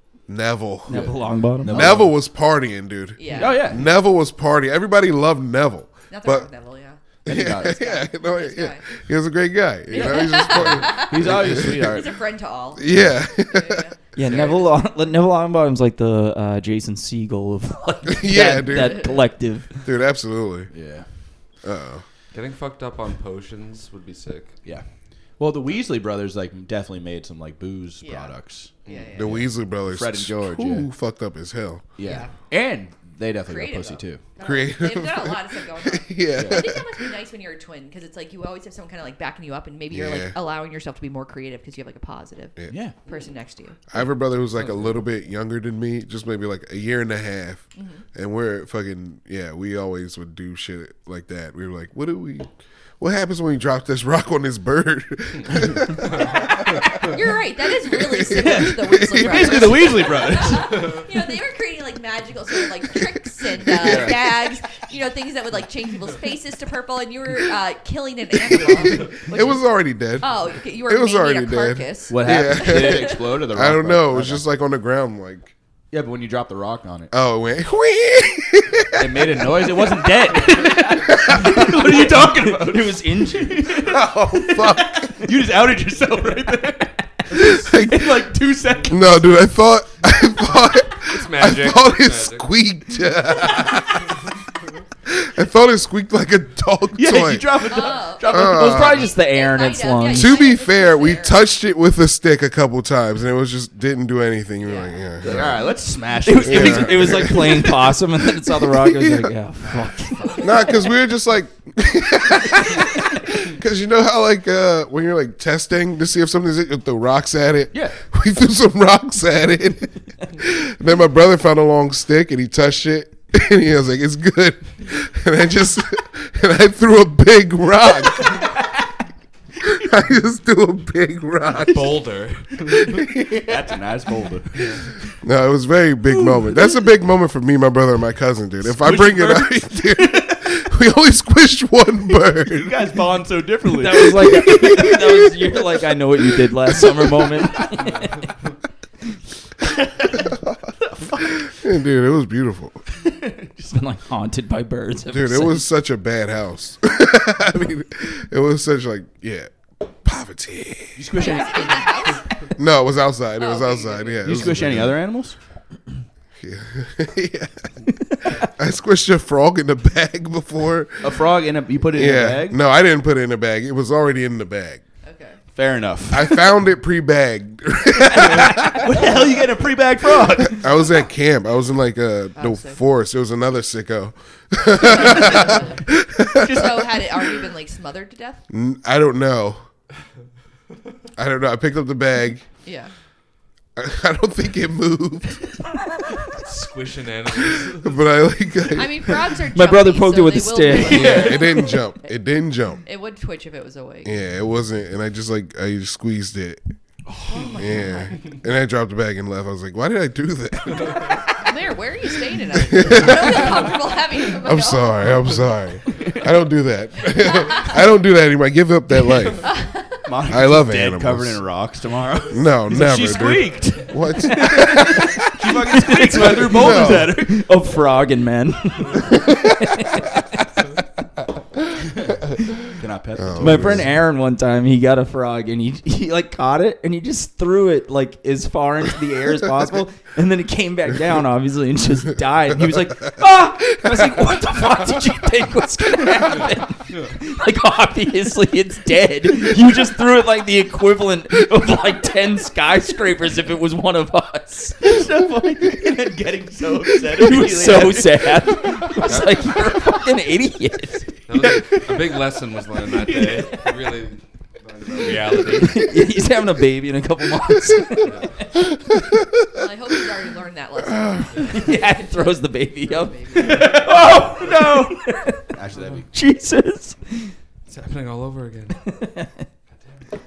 Neville. Neville Longbottom. Neville was partying, dude. yeah. Oh yeah. Neville was partying. Everybody loved Neville. Not that But Neville, yeah. yeah, yeah, no, Nice yeah. guy. he was a great guy. You know, he's just partying. He's always a sweetheart. He's a friend to all. yeah, Yeah. Yeah, Neville Long, Neville Longbottom's like the uh, Jason Siegel of like Yeah, that, dude. that collective. dude, absolutely. Yeah. Uh-oh. Getting fucked up on potions would be sick. Yeah. Well, the Weasley brothers like definitely made some like booze Yeah. products. Yeah, yeah. The Weasley brothers, Fred and George, too yeah. fucked up as hell. Yeah. And they definitely Creative, got pussy though. too. Not a- Creative. They've got a lot of stuff going on. I Yeah, think that must be nice when you're a twin because it's like you always have someone kind of like backing you up and maybe you're Yeah. like allowing yourself to be more creative because you have like a positive Yeah. person next to you. I have a brother who's like a little bit younger than me, just maybe like a year and a half, Mm-hmm. and we're fucking yeah. We always would do shit like that. We were like, what do we? What happens when we drop this rock on this bird? You're right. That is really similar to the Basically, Weasley brothers. the Weasley brothers. you know, they were creating like magical sort of like tricks and uh, bags. You know, things that would like change people's faces to purple, and you were uh, killing an animal. which it was is- already dead. oh, you- you were it was making already a dead. carcass. What Yeah. happened? Did it explode or the rock? I don't broke? know. It was just like on the ground, like Yeah, but when you drop the rock on it, oh, it went. whee! it made a noise. It wasn't dead. what are you talking about? It was injured. oh fuck! You just outed yourself right there. Like, Like two seconds. no, dude. I thought. I thought. It's magic. I thought it It's magic. squeaked. I thought it squeaked like a dog Yeah, toy. you drop it. Oh. Drop it. it Uh. was probably just the air in Might its have, yeah, lungs. you might to be have been fair, we there. touched it with a stick a couple times, and it was just didn't do anything. You were like, yeah, All yeah. right, let's smash It was, this. it, was, Yeah. it was like playing possum, and then it saw the rock. It was like, Yeah. yeah, fuck. nah, because we were just like, because you know how like uh, when you're like testing to see if something's if the rocks at it. Yeah. we threw some rocks at it. And then my brother found a long stick and he touched it. And he was like, "It's good," and I just and I threw a big rock. I just threw a big rock. Boulder. That's a nice boulder. No, it was a very big moment. That's a big moment for me, my brother, and my cousin, dude. If I bring it up, dude, we only squished one bird. guys bond so differently. That was like that was you're like I know what you did last summer moment. Yeah, dude, it was beautiful. Just been like haunted by birds. Ever Dude, it since. was such a bad house. I mean, it was such like, yeah, poverty. you squish any, In the house? No, it was outside. It was Oh, okay. outside. Yeah. it you was- squish any other animals? Yeah. Yeah. I squished a frog in the bag before. A frog in a you put it in a Yeah. bag. No, I didn't put it in the bag. It was already in the bag. Okay. Fair enough. I found it pre-bagged. what the hell you getting a pre-bag frog? I was at camp. I was in like uh, Oh, the sick. forest. It was another sicko. so had it already been like smothered to death? N- I don't know. I don't know. I picked up the bag. Yeah. I, I don't think it moved, Squishing animals. but I like. I, I mean, frogs are. My brother jumpy, poked so it with they a will stick. move. yeah, it didn't jump. It didn't jump. It would twitch if it was awake. Yeah, it wasn't. And I just like I just squeezed it. Oh yeah, and I dropped the bag and left. I was like, "Why did I do that?" Mayor, where are you staying tonight? I don't feel comfortable having you. in my I'm home. sorry. I'm sorry. I don't do that. I don't do that anymore. I give up that life. Monica's I love dead, animals. covered in rocks tomorrow. No, never. she dude. squeaked. What? It's my threw boulders No. at her. Of frog and men. Can I pet Oh, the my it friend was- Aaron one time he got a frog and he he like caught it and he just threw it like as far into the air as possible and then it came back down obviously and just died. And he was like, ah! I was like, what the fuck did you think was gonna happen? like obviously it's dead. You just threw it like the equivalent of like ten skyscrapers if it was one of us. and then getting so upset. He was so sad. I was like, you're a fucking idiot. That was a, a big lesson was learned that day. Really learned about reality. He's having a baby in a couple months. Well, I hope he's already learned that lesson. yeah, it throws the baby up. Maybe. oh no! Actually, that'd be Jesus, It's happening all over again.